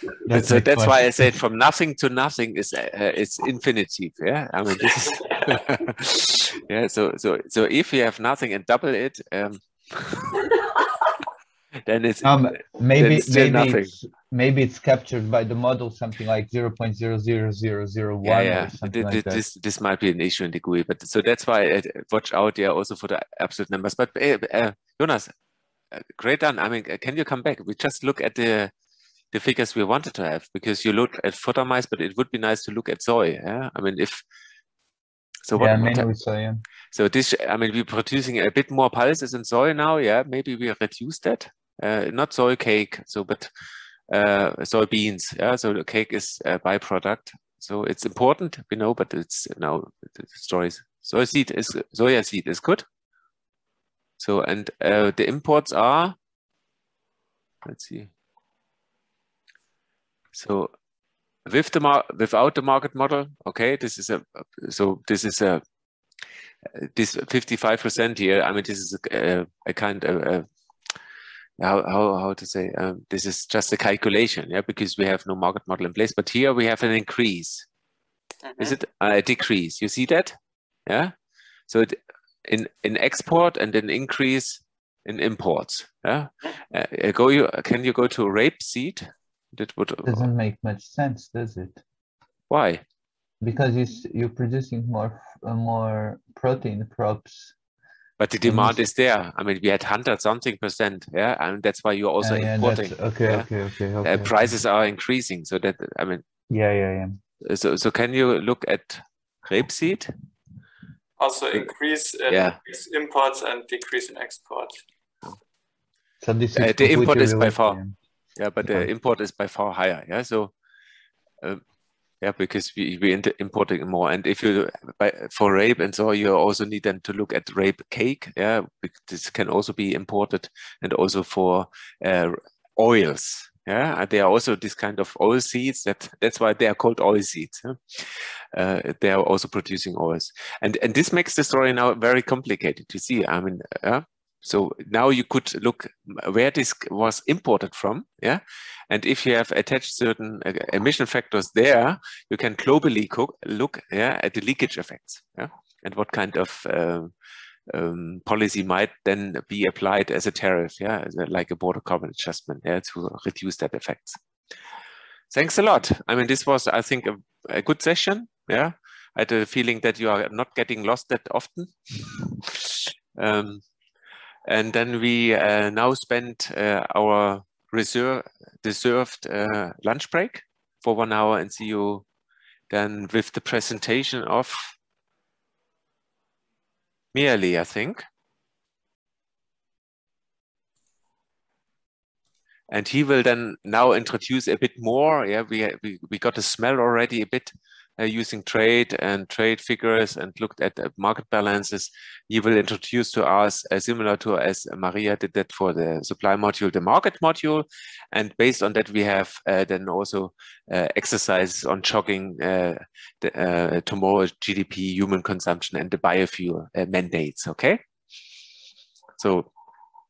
But so my that's why I said from nothing to nothing is uh, it's infinitive. Yeah, I mean this is yeah. So so so if you have nothing and double it, um, then it's Um, maybe it's maybe nothing. it's, maybe it's captured by the model something like zero point zero zero zero zero one yeah, yeah. or something Th- like th- that. This this might be an issue in the GUI, but so that's why uh, watch out. Yeah, also for the absolute numbers. But uh, uh, Jonas, uh, great done. I mean, uh, can you come back? We just look at the the figures we wanted to have because you look at fodder maize, but it would be nice to look at soy. Yeah, I mean if. So what, yeah, what with soya. so this, I mean, we're producing a bit more pulses in soy now. Yeah, maybe we reduce that. Uh, not soy cake, so but uh, soybeans. Yeah, so the cake is a byproduct. So it's important, we know, but it's now the stories. Soy seed is soya seed is good. So and uh, the imports are. Let's see. So with the without the market model, okay, this is a so this is a this 55% here, I mean, this is a, a kind of, a, how, how, how to say, um, this is just a calculation, yeah, because we have no market model in place. But here we have an increase. Is it uh, a decrease? You see that? Yeah. So it, in in export and an increase in imports. Yeah. Uh, uh, go you can you go to rapeseed? That would Doesn't make much sense, does it? why? Because you, you're producing more uh, more protein crops. But the And you demand is there. I mean, we had hundred something percent, yeah, and that's why you're also Uh, yeah, importing. that's okay, yeah? okay, okay, Uh, okay. okay. prices are increasing, so that I mean, Yeah, yeah, yeah. so so can you look at rapeseed? Also increase in Yeah. imports and decrease in exports. So this is Uh, the import is by far. yeah. Yeah, but the import is by far higher. Yeah, so um, yeah, because we we importing more, and if you for rape and so you also need then to look at rape cake. Yeah, this can also be imported, and also for uh, oils. Yeah, they are also this kind of oil seeds. That that's why they are called oil seeds. Yeah? Uh, they are also producing oils, and and this makes the story now very complicated to see. I mean, uh, so now you could look where this was imported from, yeah, and if you have attached certain uh, emission factors there, you can globally cook, look, yeah, at the leakage effects, yeah, and what kind of uh, um, policy might then be applied as a tariff, yeah, like a border carbon adjustment, yeah, to reduce that effects. Thanks a lot. I mean, this was, I think, a, a good session. Yeah, I had a feeling that you are not getting lost that often. um, and then we uh, now spend uh, our reserve, deserved uh, lunch break for one hour and see you then with the presentation of Merely, I think. And he will then now introduce a bit more. Yeah, we, we, we got a smell already a bit uh, using trade and trade figures and looked at market balances. He will introduce to us, uh, similar to as Maria did that for the supply module, the market module. And based on that, we have uh, then also uh, exercises on jogging uh, the, uh, tomorrow GDP, human consumption, and the biofuel mandates. Okay. So